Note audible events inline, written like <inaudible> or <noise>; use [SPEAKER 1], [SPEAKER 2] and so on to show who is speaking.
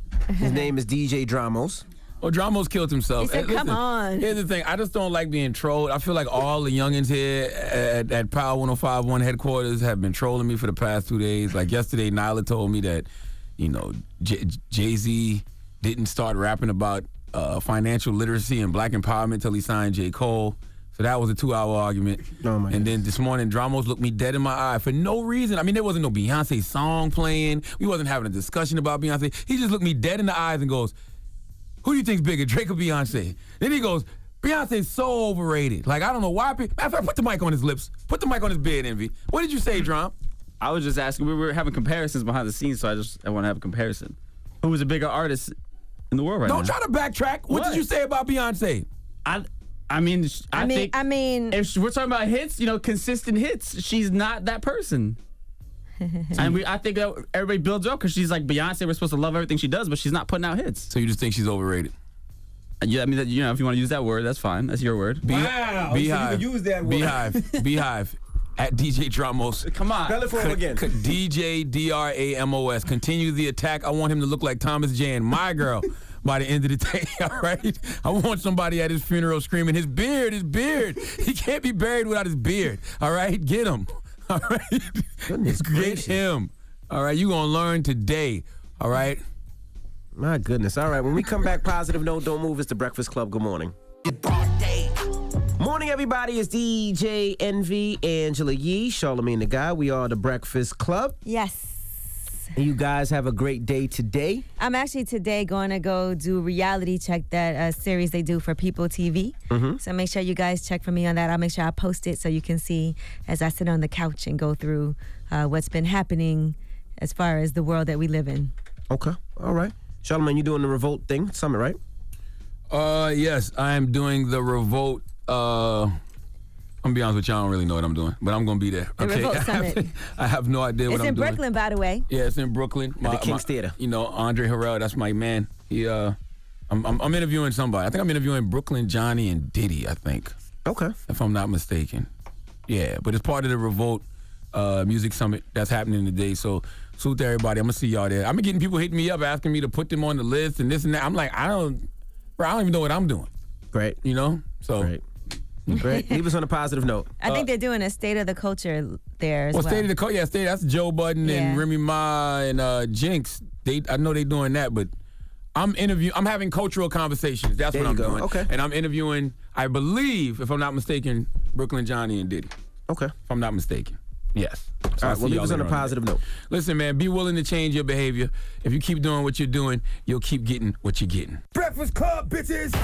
[SPEAKER 1] His name is DJ Dramos.
[SPEAKER 2] Well, Oh, Dramos killed himself.
[SPEAKER 1] He said,
[SPEAKER 2] And
[SPEAKER 1] "Come on."
[SPEAKER 2] Here's the thing. I just don't like being trolled. I feel like all the youngins here at, at Power 1051 headquarters have been trolling me for the past two days. Like yesterday, Nyla told me that, you know, J- Jay Z didn't start rapping about uh, financial literacy and black empowerment till he signed J. Cole. So that was a two hour argument. and then this morning, Dramos looked me dead in my eye for no reason. I mean, there wasn't no Beyonce song playing. We wasn't having a discussion about Beyonce. He just looked me dead in the eyes and goes, who do you think's bigger, Drake or Beyonce? Then he goes, Beyonce's so overrated. Like I don't know why. Pe- Matter of fact, put the mic on his lips. Put the mic on his beard, Envy. What did you say, Drum?
[SPEAKER 3] I was just asking. We were having comparisons behind the scenes, so I just I want to have a comparison. Who is a bigger artist in the world right
[SPEAKER 2] don't
[SPEAKER 3] now?
[SPEAKER 2] try to backtrack. What, did you say about Beyonce?
[SPEAKER 3] I, I mean, sh- I,
[SPEAKER 4] I mean,
[SPEAKER 3] think
[SPEAKER 4] I mean,
[SPEAKER 3] if we're talking about hits, you know, consistent hits, she's not that person. and we, I think that everybody builds her up because she's like Beyonce. We're supposed to love everything she does, but she's not putting out hits. Uh,
[SPEAKER 2] So you just think she's overrated?
[SPEAKER 3] Yeah, I mean, that, you know, if you want to use that word, that's fine. That's your word.
[SPEAKER 2] Wow, so you can Beehive. use that word. Beehive. Beehive. At DJ Dramos.
[SPEAKER 3] Come on.
[SPEAKER 2] Spell it for him again. DJ D R A M O S. Continue the attack. I want him to look like Thomas Jane, my girl, by the end of the day. <laughs> All right. I want somebody at his funeral screaming, "His beard, his beard! He can't be buried without his beard." All right, get him. <laughs> All right, get him. All right, you gonna learn today. All right.
[SPEAKER 1] My goodness. All right. When we come back, positive no, don't move. It's the Breakfast Club. Good morning. Morning, everybody. It's DJ NV, Angela Yee, Charlemagne the Guy. We are the Breakfast Club.
[SPEAKER 4] Yes.
[SPEAKER 1] You guys have a great day today.
[SPEAKER 4] I'm actually today going to go do reality check that uh, series they do for People TV.
[SPEAKER 2] Mm-hmm.
[SPEAKER 1] Mhm.
[SPEAKER 4] So make sure you guys check for me on that. I'll make sure I post it so you can see as I sit on the couch and go through uh, what's been happening as far as the world that we live in.
[SPEAKER 1] Okay. All right. Charlamagne, you doing the revolt thing summit, right?
[SPEAKER 2] Uh, yes, I am doing the revolt. Uh, I'm gonna be honest with you, all I don't really know what I'm doing, but I'm gonna be there.
[SPEAKER 4] The Revolt Summit.
[SPEAKER 2] <laughs> I have no idea
[SPEAKER 4] It's
[SPEAKER 2] what
[SPEAKER 4] in
[SPEAKER 2] I'm doing.
[SPEAKER 4] Brooklyn, by the way.
[SPEAKER 2] Yeah, it's in Brooklyn.
[SPEAKER 4] the King's Theater.
[SPEAKER 2] You know, Andre Harrell, that's my man. He, uh, I'm, I'm, I'm interviewing somebody. I think I'm interviewing Brooklyn Johnny and Diddy. I think.
[SPEAKER 1] Okay.
[SPEAKER 2] If I'm not mistaken. Yeah, but it's part of the Revolt uh, Music Summit that's happening today. So salute to everybody. I'm gonna see y'all there. I'm getting people hitting me up asking me to put them on the list and this and that. I'm like, I don't, bro. I don't even know what I'm doing.
[SPEAKER 1] Great.
[SPEAKER 2] You know. So.
[SPEAKER 1] Great. Great. Leave us on a positive note.
[SPEAKER 4] I think they're doing a state of the culture there as
[SPEAKER 2] Well,
[SPEAKER 4] well.
[SPEAKER 2] Uh, State of the Culture, yeah, State. That's Joe Budden and
[SPEAKER 4] Yeah.
[SPEAKER 2] Remy Ma and uh, Jinx. They, I know they doing that, but I'm interview. I'm having cultural conversations. That's
[SPEAKER 1] There
[SPEAKER 2] what
[SPEAKER 1] you
[SPEAKER 2] I'm
[SPEAKER 1] go.
[SPEAKER 2] doing.
[SPEAKER 1] Okay.
[SPEAKER 2] And I'm interviewing, I believe, if I'm not mistaken, Brooklyn Johnny and Diddy.
[SPEAKER 1] Okay.
[SPEAKER 2] If I'm not mistaken. Yes. So
[SPEAKER 1] All
[SPEAKER 2] I'll
[SPEAKER 1] right. Well,
[SPEAKER 2] see
[SPEAKER 1] leave
[SPEAKER 2] y'all
[SPEAKER 1] us on a
[SPEAKER 2] later on
[SPEAKER 1] positive
[SPEAKER 2] today.
[SPEAKER 1] note.
[SPEAKER 2] Listen, man, be willing to change your behavior. If you keep doing what you're doing, you'll keep getting what you're getting.
[SPEAKER 5] Breakfast Club, bitches.